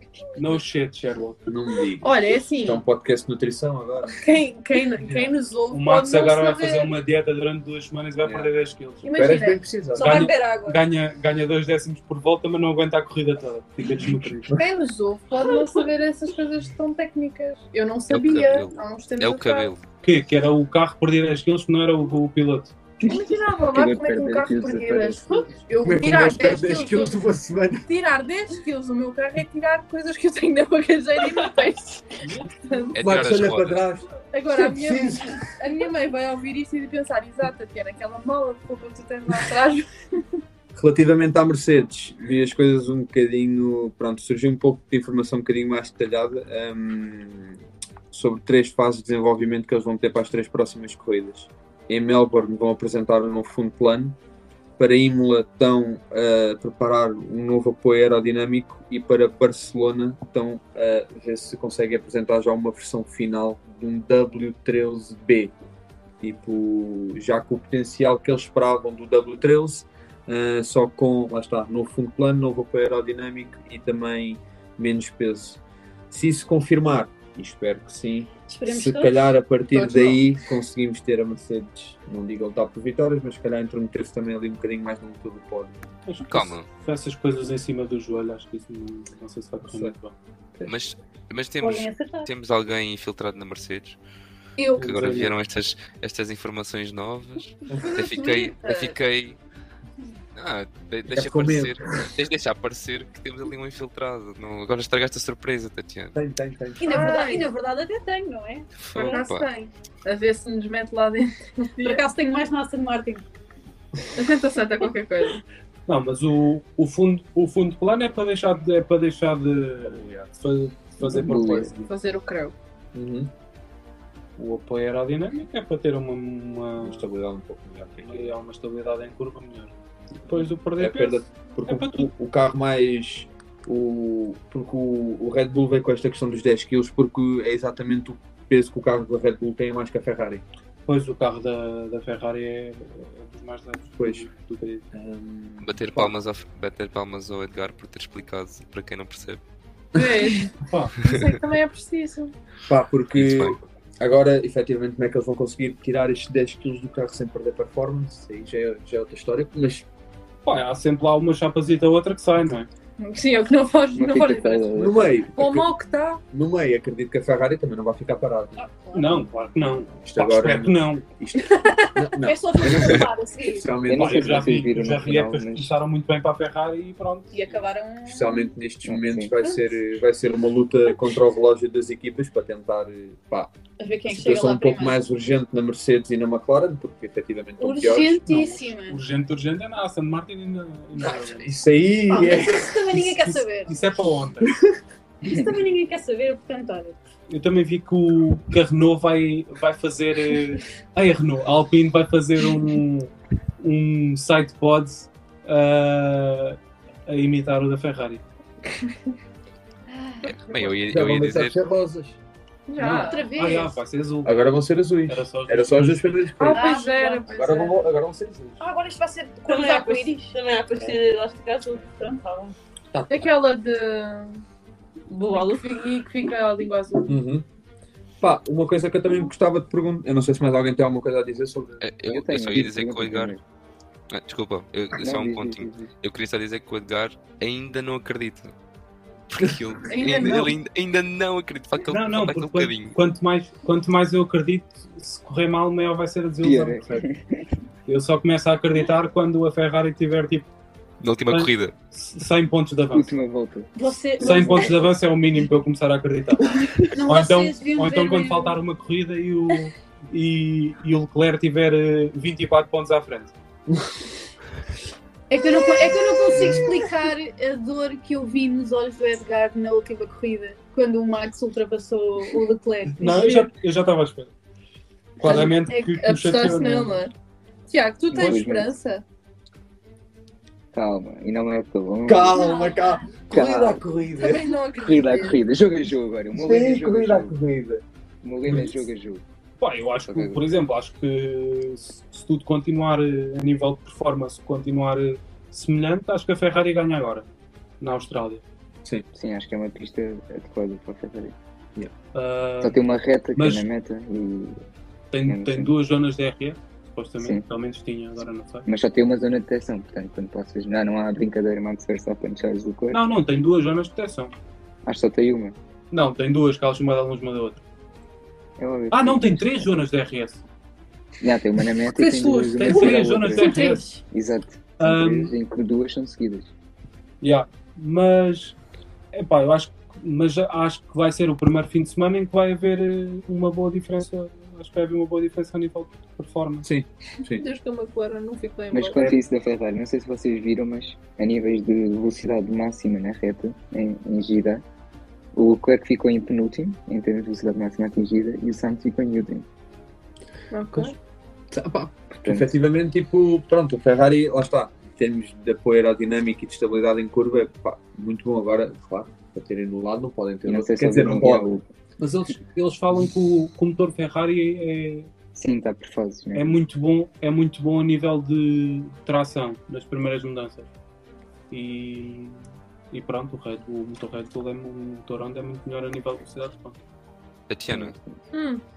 No shit, Sherlock. Não me diga. Olha, é assim, Isto é um podcast de nutrição agora. quem, quem, quem nos ouve O Max pode não agora vai saber. fazer um uma dieta durante duas semanas e É. vai Yeah. perder 10 quilos. Espera, Imagina, bem precisado. Só vai Ganha- beber água. Ganha, ganha dois décimos por volta, mas não aguenta a corrida toda. Fica desnutrido. quem nos ouve pode não saber essas coisas tão técnicas. Eu não sabia, É cabelo. há uns tempos É o atrás. cabelo. Que, que era o carro perder 10 quilos, que não era o, o piloto. Imaginava lá Cada como é que um perda carro quilos perdidas. aparece. Eu Como é que um tirar gajo 10 perde 10 quilos, quilos do- numa semana? tirar 10 quilos do meu carro é tirar coisas que eu tenho na bagageira e não tens. É tirar Max, olha as para rodas. trás. Agora, a minha, a minha mãe vai ouvir isto e pensar, exato, Tatiana, aquela mala de roupa que tu tens lá atrás Relativamente à Mercedes, vi as coisas um bocadinho. Pronto, surgiu um pouco de informação um bocadinho mais detalhada hum, sobre três fases de desenvolvimento que eles vão ter para as três próximas corridas. Em Melbourne vão apresentar um novo fundo plano. Para Imola estão a preparar um novo apoio aerodinâmico e para Barcelona estão a ver se conseguem apresentar já uma versão final de um W13B. Tipo, já com o potencial que eles esperavam do W13, Uh, só com, lá está, novo fundo plano, novo apoio aerodinâmico e também menos peso. Se isso confirmar, e espero que sim, Esperemos se todos. calhar a partir Todos daí conseguimos ter a Mercedes, não digo lutar por vitórias, mas se calhar intrometer-se também ali um bocadinho mais no luta do pódio. Acho que Calma, se- Com essas coisas em cima do joelho, acho que isso não, não sei se vai correr muito bem. mas, mas temos, Podem acertar. temos alguém infiltrado na Mercedes. Eu. é. Que agora vieram estas, estas informações novas. Até Gratuita. fiquei. Até fiquei... Ah, de- deixa com aparecer. Tens de deixar aparecer que temos ali um infiltrado. Não, agora estragaste a surpresa, Tatiana. Tem, tem, tem. E na, verdade, Ai. e na verdade até tenho, não é? Por acaso Opa. tem. A ver se nos mete lá dentro. Por acaso tenho mais na Aston Martin. Tenta Santa qualquer coisa. Não, mas o, o, fundo, o fundo de plano é para deixar de, é para deixar de, de fa- de fazer Boa. propósito. Fazer o creu. Uhum. O apoio aerodinâmico é para ter uma, uma, Uma estabilidade um pouco melhor que aqui. uma, uma estabilidade em curva melhor. Depois do É perder a peso. perda, porque É para o, o carro mais. O, porque o, o Red Bull veio com esta questão dos 10 kg, porque é exatamente o peso que o carro da Red Bull tem mais que a Ferrari. Depois o carro da, da Ferrari é, é dos mais leves Pois. do país. Hum, Bater palmas, ao, bater palmas ao Edgar por ter explicado para quem não percebe. Vês? Pá. Isso é que também é preciso. Pá, porque Muito bem. agora, efetivamente, como é que eles vão conseguir tirar estes 10 kg do carro sem perder performance? Aí já é, já é outra história, mas Pá, há sempre lá uma chapazita ou outra que sai, não é? Sim, é o que não faz. Uma Não faz fita diferença. tal. no meio, Com o acre- mal que tá. está. no meio, acredito que a Ferrari também não vai ficar parada. Ah, Não, claro que não. Isto Pá, agora. espero que não. Isto, não, não, É só ver o resultado a seguir. Eu Pá, não especialmente, sei eu já se vocês vi, viram já no vi é final, que eles mas- começaram muito bem para a Ferrari e pronto. E acabaram. especialmente nestes Sim. momentos, vai ser, vai ser uma luta contra o relógio das equipas para tentar, eh, pá, A ver quem é chega situação lá um pouco primeiro. mais urgente na Mercedes e na McLaren, porque efetivamente estão piores. Urgentíssima. Urgente, urgente é na Aston Martin e na. e na- Isso aí Ah, é. mas isso também ninguém quer Isso- saber. Isso é para ontem. Isso também ninguém quer saber, portanto, olha. Eu também vi que, o, que a Renault vai, vai fazer. eh, Ai, a Renault, a Alpine vai fazer um, um side pod ah, a imitar o da Ferrari. Bem, eu ia, Já eu vão ia deixar de dizer. ser rosas. Já. Outra vez. Ah, já, vai ser azul. Agora vão ser azuis. Era só, Era só as duas primeiras Ah, coisas. pois era. pois é. Agora é. era. vão, agora vão ser azuis. Ah, agora isto vai ser de cores Também há arco-íris. Também há parecida elástica azul. Pronto, tá bom. Aquela de. Boa, que fica- que fica a língua azul. Uhum. Pá, uma coisa que eu também gostava de perguntar, eu não sei se mais alguém tem alguma coisa a dizer sobre. eh, Eu, eu tenho, só ia digo, dizer que o pergunta Edgar. primeiro. Ah, Desculpa, eu, só Não, um diz, pontinho. diz, diz. Eu queria só dizer que o Edgar ainda não acredita. Porque ele Ainda ainda, não. ele ainda, ainda não acredita. Falta aquele, Não, não, falta aquele porque um bocadinho. quanto, quanto mais, quanto mais eu acredito, se correr mal, maior vai ser a desilusão. Pior, é. percebe? Eu só começo a acreditar quando a Ferrari tiver tipo Na última Mas- corrida. 100 pontos de avanço. Última volta. Você, 100 pontos de avanço é o mínimo para eu começar a acreditar. não, Ou então, vocês deviam ou então ver quando o- faltar uma corrida e o, e, e o Leclerc tiver eh, 24 pontos à frente. É que, eu não, é que eu não consigo explicar a dor que eu vi nos olhos do Edgar na última corrida, quando o Max ultrapassou o Leclerc. Não, eu já, eu já estava à espera. Claramente É que, que que me chateou, apostaste não é? nele, não é? Tiago, tu tens Boa, esperança? Calma, ainda não é época longa. Calma, calma. Corrida à corrida. Também não acredito. Corrida a corrida, é jogo a jogo agora. Uma linha, jogo a corrida à jogo. corrida. Molina é jogo a jogo. Pá, eu acho que, por exemplo, acho que se se tudo continuar eh, a nível de performance, continuar eh, semelhante, acho que a Ferrari ganha agora, na Austrália. Sim. Sim, acho que é uma pista adequada para a Ferrari. Ah, Só tem uma reta que mas- é na meta, e... tem, tem duas zonas de RE, supostamente, Sim. pelo menos tinha, agora não sei. mas só tem uma zona de detecção, portanto, quando passas, não, não há brincadeira Max Verstappen Charles Leclerc, Não, não, tem duas zonas de proteção. acho que só tem uma. Não, tem duas, que elas uma delas uma da outra. É óbvio. Ah, não, tem três zonas de RS. Não, tem uma na meta e Tem tem duas. duas, uma tem em cima três da outra. zonas de RS. Exato. Ahm. São três, em que duas são seguidas. Yeah. Mas, epá, eu acho, que- mas acho que vai ser o primeiro fim de semana em que vai haver eh, uma boa diferença. Acho que vai haver uma boa diferença a nível de performance. Sim, sim. Deus que eu me aclaro, não fico bem Mas quanto a isso da Ferrari, não sei se vocês viram, mas a níveis de velocidade máxima na reta, em, em Gida, o Leclerc ficou em penúltimo, em termos de velocidade máxima atingida, e o Sainz ficou em último. Ok. Pá, Portanto, efetivamente, tipo, pronto, o Ferrari, lá está, em termos de apoio aerodinâmico e de estabilidade em curva, pá, muito bom agora, claro, para terem no lado não podem ter e não outro. sei se um Quer dizer, um ouviram não que há podem. o- Mas eles, eles falam que o, que o motor Ferrari Sim, está por fases, é, né? é, muito bom, é muito bom a nível de tração nas primeiras mudanças. E, e pronto, o, Red Bull, o motor Red Bull é um motor onde é muito melhor a nível de velocidade. pronto. Tatiana, Hum,